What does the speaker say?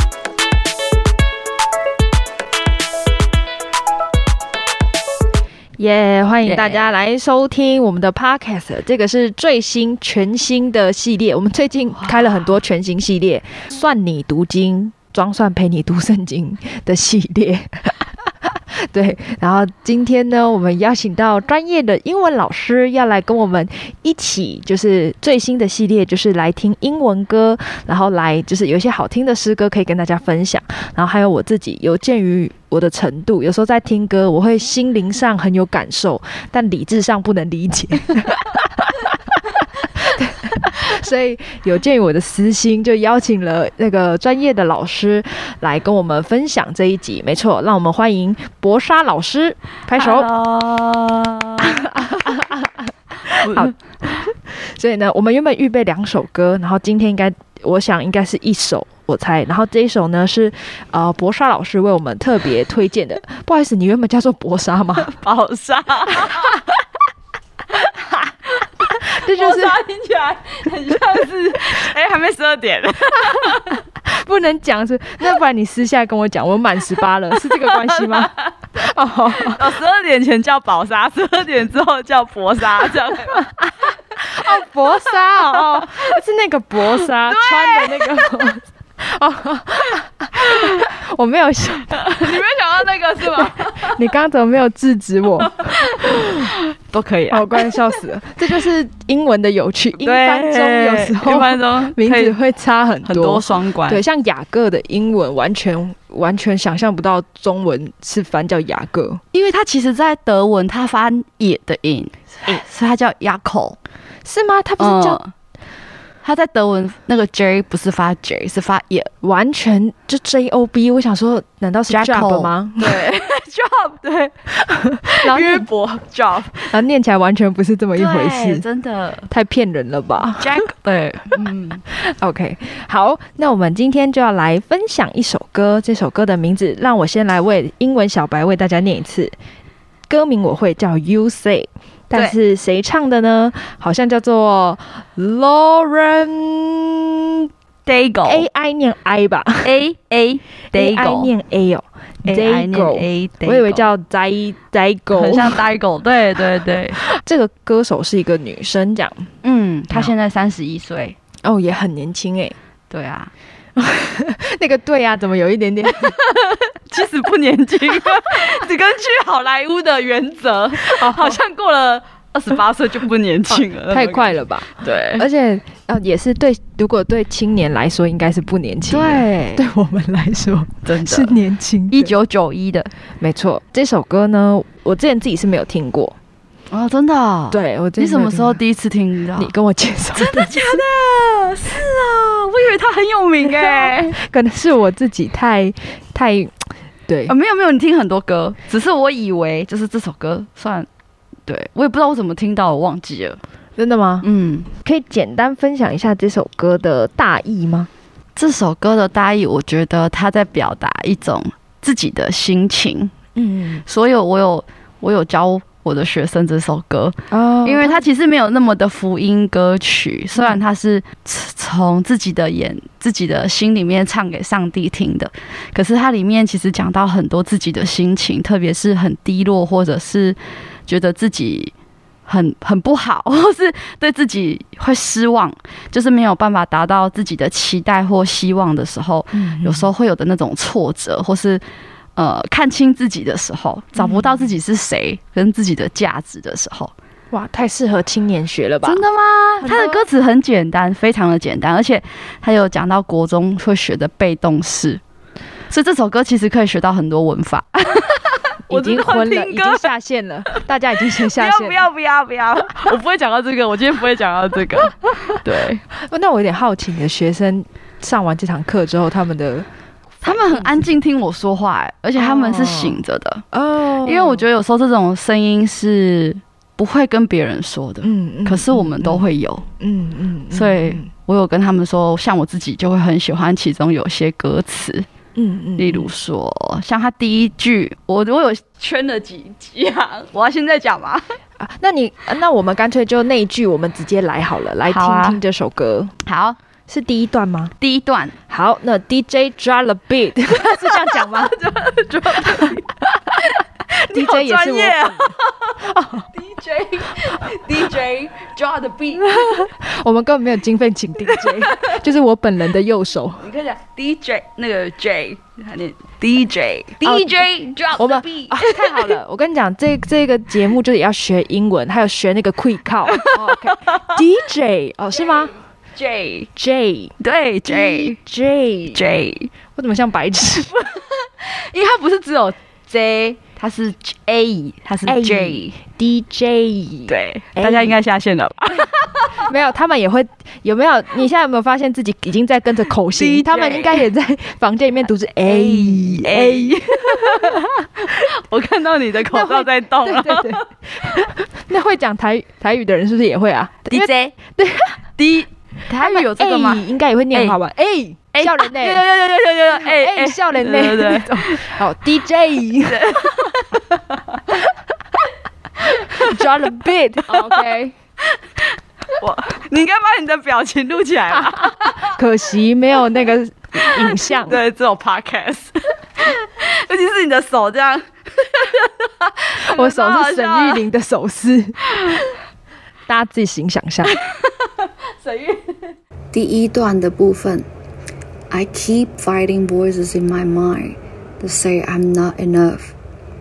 耶欢迎大家来收听我们的 podcast，这个是最新全新的系列。我们最近开了很多全新系列，算你读经，装蒜陪你读圣经的系列。 对，然后今天呢，我们邀请到专业的英文老师要来跟我们一起，就是最新的系列，就是来听英文歌，然后来就是有一些好听的诗歌可以跟大家分享。然后还有我自己，有鉴于我的程度，有时候在听歌，我会心灵上很有感受，但理智上不能理解。 所以有鉴于我的私心，就邀请了那个专业的老师来跟我们分享这一集。没错，让我们欢迎博沙老师，拍手。好，所以呢，我们原本预备两首歌，然后今天应该，我想应该是一首，我猜。然后这一首呢是呃博沙老师为我们特别推荐的。不好意思，你原本叫做博沙吗？宝沙， 这就宝是沙听起来很像是，哎，还没十二点。不能讲是，那不然你私下跟我讲，我满十八了，是这个关系吗？哦，哦，十二点前叫宝沙，十二点之后叫佛沙，这样。薄纱哦，哦是那个薄纱穿的那个薄纱。哦，我没有笑，你没有想到那个是吗？你刚刚怎么没有制止我？都可以哦，我快笑死了，这就是英文的有趣，英翻中有时候英翻中名可字以会差很很多多。双关，对，，像雅各的英文完全完全想象不到中文是翻叫雅各，因为它其实在德文它发野的音，所以它叫 Yako，是吗？他不是叫嗯，它在德文那个 J 不是发 J，是发野，完全就 J O B，我想说，难道是 Jackal job 吗？对 ，job 对，然后约念伯 job 然后啊念起来完全不是这么一回事，真的太骗人了吧 Jack 对，嗯， ？OK，好，那我们今天就要来分享一首歌，这首歌的名字让我先来为英文小白为大家念一次，歌名我会叫 You Say。但是谁唱的呢？好像叫做 Lauren Dago AI 念 I 吧 A，AI A Dago 念 A 哦 AI 念 Dago， A，我以为 Dago 叫 Dai Daigo，很像 Dago，对对对，这个歌手是一个女生，这样嗯，他好现在三十一岁，哦，也很年轻哎。对啊， 那个对啊，怎么有一点点？其啊 哦实不年轻，只根据好莱坞的原则，好像过了二十八岁就不年轻哦 了，太快了吧？对而且呃，也是对，如果对青年来说，应该是不年轻的。对，对我们来说真是的年轻的。一九九一的没错，这首歌呢，我之前自己是没有听过。哦，真的哦，对我之前你什么时候 没有听第一次听到？过？你跟我介绍的，真的假的？ 是啊，我以为他很有名哎、 可能是我自己太太对啊，嗯没有没有，你听很多歌，只是我以为就是这首歌算，对我也不知道我怎么听到，我忘记了。真的吗？嗯，可以简单分享一下这首歌的大意吗？这首歌的大意，我觉得他在表达一种自己的心情。嗯所有我有我有教我的学生这首歌，哦因为它其实没有那么的福音歌曲，虽然它是从自己的眼、自己的心里面唱给上帝听的，可是它里面其实讲到很多自己的心情，特别是很低落，或者是觉得自己很很不好，或是对自己会失望，就是没有办法达到自己的期待或希望的时候，嗯有时候会有的那种挫折，或是。呃，看清自己的时候，找不到自己是谁跟自己的价值的时候，哇，太适合青年学了吧？真的吗？很多他的歌词很简单，非常的简单，而且他有讲到国中会学的被动式，所以这首歌其实可以学到很多文法。已经昏我真的了，会已听歌经下线了，大家已经先下线了。不要不要！ 我不会讲到这个，我今天不会讲到这 个。对哦那我有点好奇，你的学生上完这堂课之后，他们的他们很安静听我说话、哎而且他们是醒着的，哦因为我得，觉得有时候这种声音是不会跟别人说的，嗯可是我们都，会有。嗯嗯，嗯所以我有跟他们说，像我自己就会很喜欢其中有些歌词，嗯嗯例如说，像他第一句，我我有圈了几几行，我要现在讲吗？啊，那你啊那我们干脆就那一句，我们直接来好了，来听好啊听这首歌， 好，是第一段吗？第一 段，好，那 DJ drop the beat 是这样讲 吗？DJ 也是我 啊，DJ DJ draw the beat，我们根本没有经费请 DJ，就是我本人的右手。你可以讲 DJ 那个 J，还念 DJ DJ draw 我 the 们 beat，啊，太好 了！我跟你讲，这这个节目就是也要学英文，还有学那个 quick call、OK，DJ 哦，是吗 J E ？J 对 J J J， J，我怎么像白 痴？因为它不是只有 J，它是 A，它是 A J， DJ 对， A 大家应该下线了吧？没有，他们也会有没有？你现在有没有发现自己已经在跟着口型？ DJ 他们应该也在房间里面读着 A A，我看到你的口罩哦在动对了。对对， 那会讲台语台语的人是不是也会啊因为 DJ 对 D，台语有这个吗啊哎？应该也会念好吧？哎，笑人呢？有有有有有有哎哎，笑人呢？对对那对，种 好，DJ。Draw the beat，OK。我你应该把你的表情录起来吧？可惜没有那个影像。对，这种 podcast，尤其是你的手这样，我手蛮好是笑的沈玉玲的手势，大家自行想象。沈玉第一段的部分，I keep fighting voices in my mind that say I'm not enough.